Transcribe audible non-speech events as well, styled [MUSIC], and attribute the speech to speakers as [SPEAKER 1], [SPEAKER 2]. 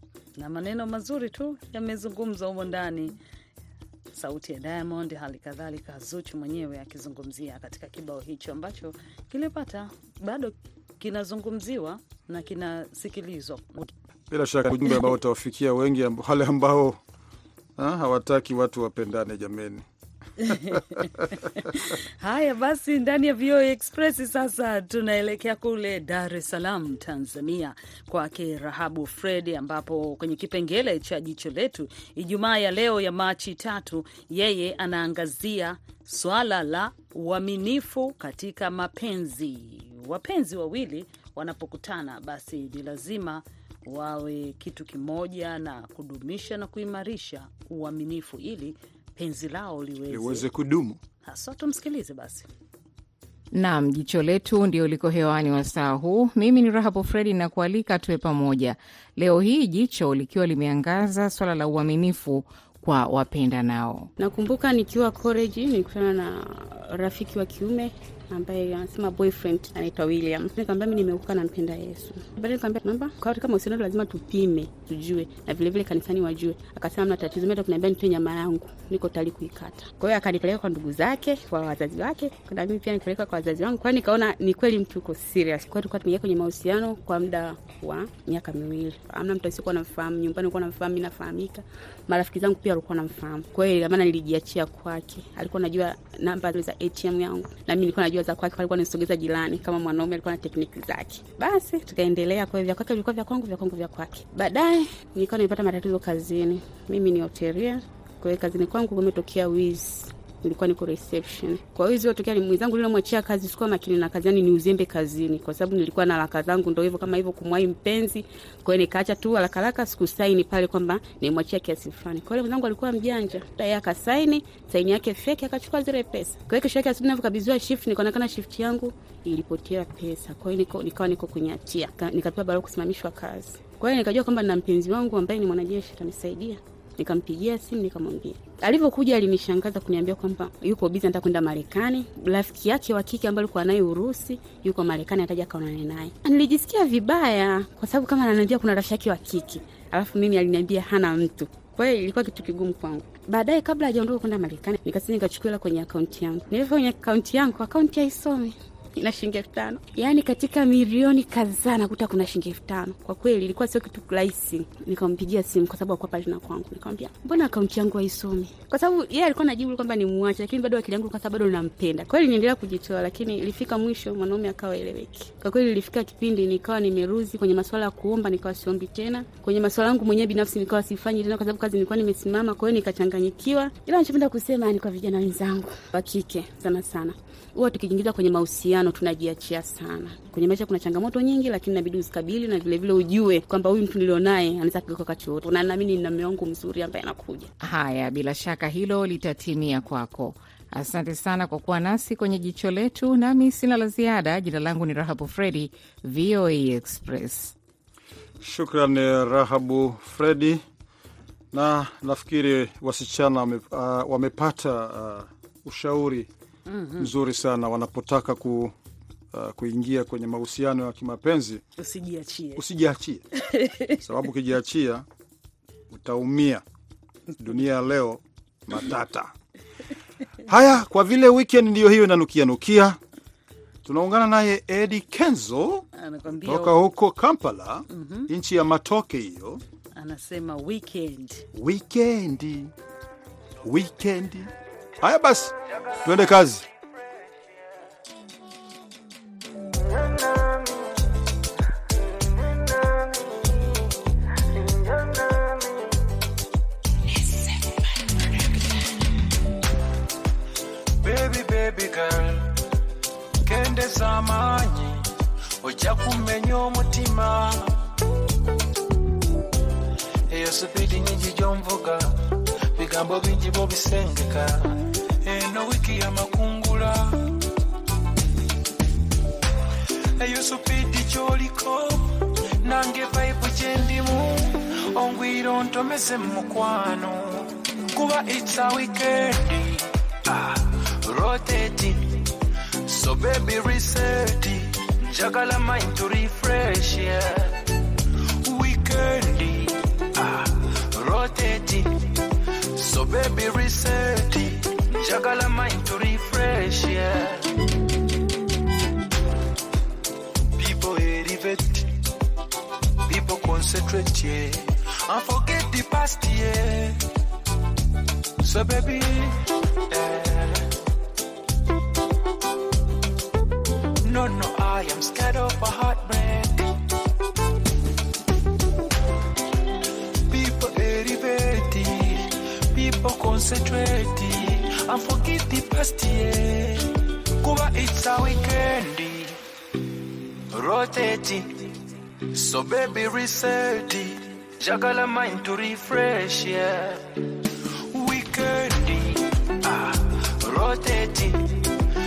[SPEAKER 1] na maneno mazuri tu yamezungumzwa humo ndani, sauti ya Diamond, hali kadhalika Zuchu mwenyewe akizungumzia katika kibao hicho ambacho kilipata bado kinazungumziwa na kinasikilizwa.
[SPEAKER 2] Bila shaka ujumbe ambao utawafikia wengi, wale ambao ha, hawataki watu wapendane. Jameni, [LAUGHS]
[SPEAKER 1] Haya basi, ndani ya VOA Express sasa tunaelekea kule Dar es Salaam, Tanzania, kwake Rahabu Fred, ambapo kwenye kipengele cha jicho letu Ijumaa ya leo ya Machi tatu, yeye anaangazia swala la uaminifu katika mapenzi. Wapenzi wawili wanapokutana, basi ni lazima wawe kitu kimoja na kudumisha na kuimarisha uaminifu ili penzi lao liweze
[SPEAKER 2] liweze kudumu.
[SPEAKER 1] haswa. Tumsikilize basi.
[SPEAKER 3] Nam, jicho letu ndio liko hewani wasaa huu. Mimi ni Rahabu Fredi na kualika tuwe pamoja leo hii, jicho likiwa limeangaza swala la uaminifu kwa wapenda nao.
[SPEAKER 4] Nakumbuka nikiwa koleji nilikutana na rafiki wa kiume ambaye anasema boyfriend anaitwa William. Nikamwambia mimi nimeuka nampenda Yesu. Baadaye nikamwambia namba kwa katika mahusiano lazima tupime, tujue na vile vile kanisani wajue. Akasema mna tatizo, mimi kuniambia nitoe nyama yangu, niko tayari kuikata. Kwa hiyo akanipeleka kwa ndugu zake, kwa wazazi wake, na mimi pia nipeleka kwa wazazi wangu. Kwa nikaona ni kweli mtu uko serious. Kwa hiyo tulikuwa tumeingia kwenye mahusiano kwa muda wa miaka miwili. Hamna mtu asiyekuwa anamfahamu, nyumbani nilikuwa anamfahamu, mimi nafahamika. Marafiki zangu pia walikuwa wanamfahamu. Kwa hiyo maana nilijiachia kwake. Alikuwa anajua namba za ATM yangu na mimi nilikuwa najua za kwake, alikuwa anisogeza jirani kama mwanaume, alikuwa na tekniki zake. Basi tukaendelea, kwa vya kwake vilikuwa vya kwangu, vya kwangu vya kwake. Baadaye nilikuwa nimepata matatizo kazini. Mimi ni hotelia, kwa hiyo kazini kwangu kumetokea wizi nilikuwa niko reception. Kwa hiyo hizo tokea mwenzangu nilimwachia kazi, sikuwa makini na kazi, yani ni kazini, kwa sababu nilikuwa na haraka zangu, ndio hivyo kama hivyo kumwahi mpenzi. Kwa hiyo nikaacha tu haraka sikusaini pale kwamba nimwachia kiasi fulani. Kwa hiyo mwenzangu alikuwa mjanja, tayari akasaini saini yake fake, akachukua zile pesa. Kwa hiyo kesho yake asubuhi ninavyokabidhiwa shift, nikaonekana shift yangu ilipotea pesa. Kwa hiyo niko nikawa niko kwenye hatia, nikapewa barua kusimamishwa kazi. Kwa hiyo nikajua kwamba nina mpenzi wangu ambaye ni mwanajeshi atanisaidia nikampigia simu nikamwambia. Alivyokuja alinishangaza kuniambia kwamba yuko bizi, anataka kwenda Marekani. Rafiki yake wa kike ambaye alikuwa naye Urusi yuko Marekani, ataja kaonane naye. Nilijisikia vibaya kwa sababu kama ananiambia kuna rafiki yake wa kike, alafu mimi aliniambia hana mtu kwa hiyo ilikuwa kitu kigumu kwangu. Baadaye, kabla hajaondoka kwenda Marekani, nikasi nikachukua hela kwenye akaunti yangu. Nilivyo kwenye akaunti yangu, akaunti haisomi ina shilingi elfu tano yaani katika milioni kadhaa nakuta kuna shilingi elfu tano Kwa kweli ilikuwa sio kitu rahisi. Nikampigia simu kwa sababu akuwa pale na kwangu, nikamwambia mbona akaunti yangu haisomi? Kwa sababu yeye alikuwa najibu kwamba nimwache, lakini bado akili yangu kwa sababu bado nampenda. Kweli niendelea kujitoa, lakini ilifika mwisho mwanaume akawa eleweki. Kwa kweli ilifika kipindi nikawa nimeruzi kwenye masuala ya kuomba, nikawa siombi tena kwenye masuala yangu mwenyewe binafsi, nikawa sifanyi tena kwa sababu kazi nilikuwa nimesimama. Kwa hiyo nikachanganyikiwa, ila nachopenda kusema ni kwa vijana wenzangu wa kike sana sana huwa tukijiingiza kwenye mahusiano tunajiachia sana. Kwenye maisha kuna changamoto nyingi, lakini inabidi uzikabili na vilevile vile ujue kwamba huyu mtu nilionaye anaweza kugeuka wakati wote, na naamini nina mume wangu mzuri ambaye anakuja.
[SPEAKER 3] Haya, bila shaka hilo litatimia kwako. Asante sana kwa kuwa nasi kwenye jicho letu, nami sina la ziada. Jina langu ni Rahabu Fredi, VOA Express.
[SPEAKER 2] Shukran Rahabu Fredi, na nafikiri wasichana wame, uh, wamepata uh, ushauri mzuri sana wanapotaka ku, uh, kuingia kwenye mahusiano ya kimapenzi.
[SPEAKER 1] Usijiachie.
[SPEAKER 2] Usijiachie [LAUGHS] sababu ukijiachia utaumia. Dunia ya leo matata. Haya, kwa vile weekend ndiyo hiyo inanukia nukia, tunaungana naye Edi Kenzo toka huko Kampala, nchi ya matoke hiyo.
[SPEAKER 1] anasema weekend.
[SPEAKER 2] weekend wikendi. Haya basi, tuende kazi.
[SPEAKER 5] kendeza amaanyi ojja kumenya omutima eyo supidi nyingi gyomvuga bigambo bingi bobisengeka eno wiki eyo supidi gyoliko nange vaibu gyendimu ongwira ontomeze mu mukwano. Kuba it's a weekend ah, rotating so baby reset njagala mind to refresh yeah. weekend ah, rotating so baby reset njagala mind to refresh yeah. people elevate people concentrate yeah. And forget the past yeah. So baby eh. no no I am scared of a heartbreak. People elevated people concentrated and forget the past yeah. Kuba it's a weekend. Rotating so baby reset it. jagala mind to refresh yeah. Weekend ah, rotating